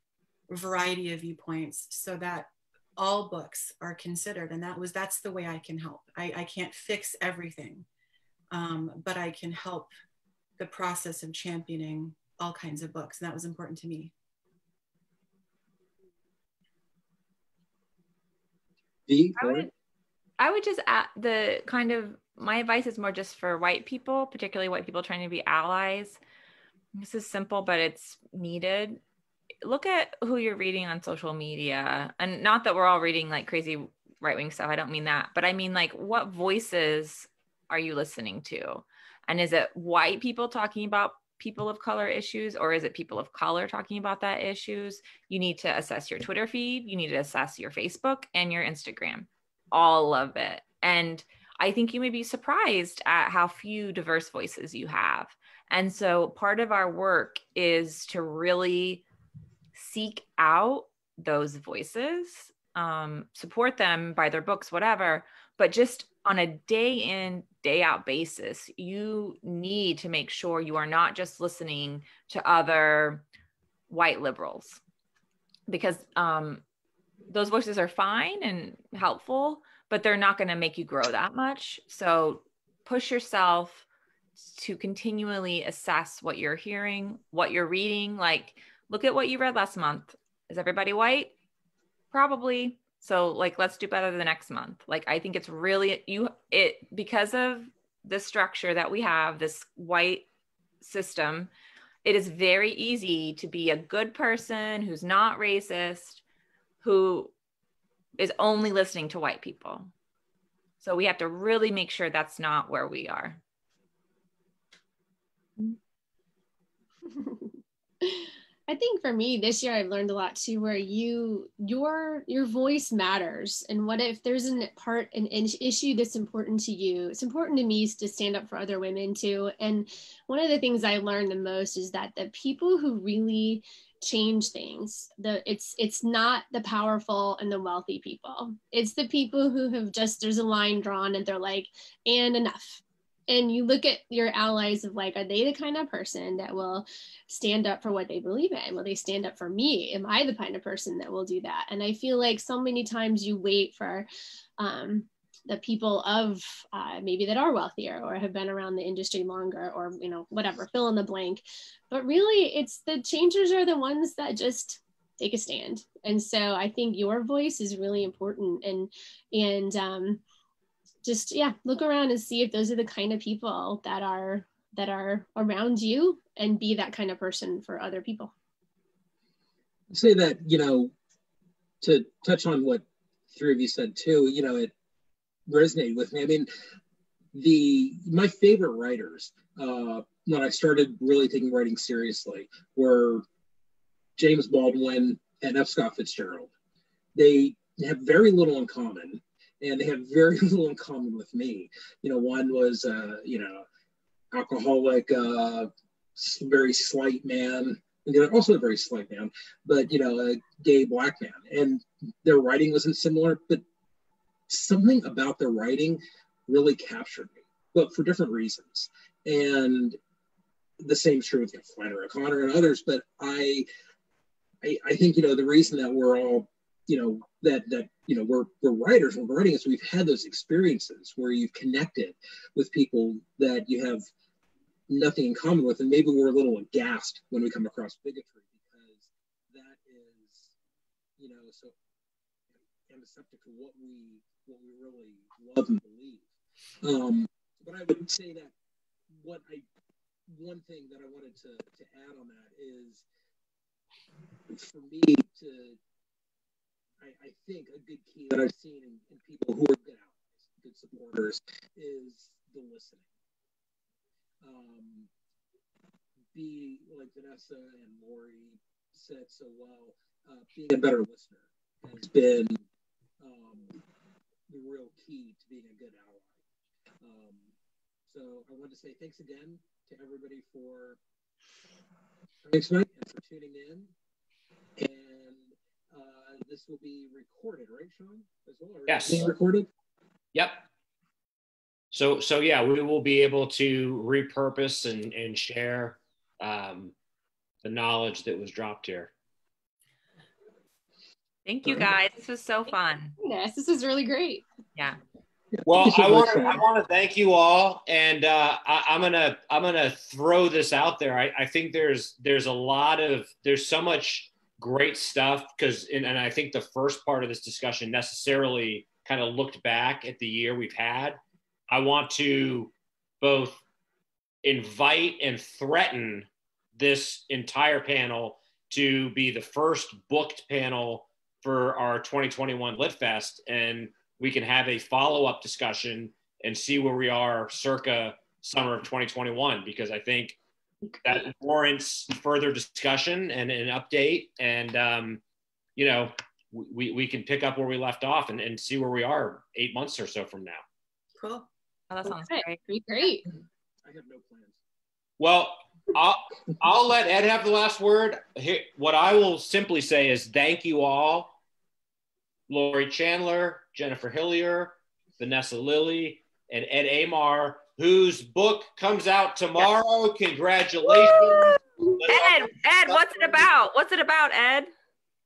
variety of viewpoints so that all books are considered. And that was, that's the way I can help. I, I can't fix everything, um, but I can help the process of championing all kinds of books. And that was important to me. I would, I would just add the kind of my advice is more just for white people, particularly white people trying to be allies. This is simple, but it's needed. Look at who you're reading on social media. And not that we're all reading like crazy right wing stuff. I don't mean that. But I mean, like, what voices are you listening to? And is it white people talking about people of color issues or is it people of color talking about that issues? You need to assess your twitter feed you need to assess your facebook and your instagram all of it. And i think you may be surprised at how few diverse voices you have. And so part of our work is to really seek out those voices um, support them by their books whatever but just on a day in day out basis you need to make sure you are not just listening to other white liberals. Because um, those voices are fine and helpful but they're not going to make you grow that much. So push yourself to continually assess what you're hearing what you're reading. Like look at what you read last month. Is everybody white? Probably so like let's do better the next month. Like I think it's really you it because of the structure that we have, this white system, it is very easy to be a good person who's not racist, who is only listening to white people. So we have to really make sure that's not where we are. I think for me this year I've learned a lot too where you your your voice matters. And what if there's an part an issue that's important to you? It's important to me to stand up for other women too. And one of the things I learned the most is that the people who really change things the it's it's not the powerful and the wealthy people. It's the people who have just there's a line drawn and they're like and enough and you look at your allies of like are they the kind of person that will stand up for what they believe in? Will they stand up for me? Am i the kind of person that will do that? And i feel like so many times you wait for um, the people of uh, maybe that are wealthier or have been around the industry longer or you know whatever fill in the blank. But really it's the changers are the ones that just take a stand. And so i think your voice is really important and and um, just yeah look around and see if those are the kind of people that are that are around you and be that kind of person for other people. I'll say that you know to touch on what three of you said too you know it resonated with me. I mean the my favorite writers uh, when i started really taking writing seriously were james baldwin and f. Scott fitzgerald. They have very little in common and they have very little in common with me. You know, one was, uh, you know, alcoholic, uh, very slight man, and they're also a very slight man, but you know, a gay black man, and their writing wasn't similar, but something about their writing really captured me, but for different reasons. And the same true with Flannery O'Connor and others, but I, I, I think you know the reason that we're all you know that that you know we're we're writers we're writing is we've had those experiences where you've connected with people that you have nothing in common with and maybe we're a little aghast when we come across bigotry because that is you know so antiseptic to what we what we really love and believe. Um, but i would say that what i one thing that i wanted to to add on that is for me to I, I, think a good key that I've seen in, in people who are good allies, good supporters, is the listening. um, be like Vanessa and Lori said so well, uh, being a better listener has been um, the real key to being a good ally. Um, so I want to say thanks again to everybody for tonight and for tuning in. And uh, this will be recorded, right, Sean? As well? Or Yes. Being recorded. Yep. So so yeah, we will be able to repurpose and and share um, the knowledge that was dropped here. Thank you guys. This was so fun. Yes, this is really great. Yeah. Well, I want to I want to thank you all, and uh, I, I'm gonna I'm gonna throw this out there. I, I think there's there's a lot of there's so much great stuff because and, I think the first part of this discussion necessarily kind of looked back at the year we've had. I want to both invite and threaten this entire panel to be the first booked panel for our 2021 Lit Fest, and we can have a follow up discussion and see where we are circa summer of 2021 because I think that warrants further discussion and an update. And, um, you know, we, we can pick up where we left off and, and see where we are eight months or so from now. Cool. Oh, that sounds Okay, great. Great, great. I have no plans. Well, I'll, I'll let Ed have the last word. Here, what I will simply say is thank you all, Lori Chandlar, Jennifer Hillier, Vanessa Lillie, and Ed Aymar, whose book comes out tomorrow. Congratulations. Ed, Ed, what's it about? What's it about, Ed?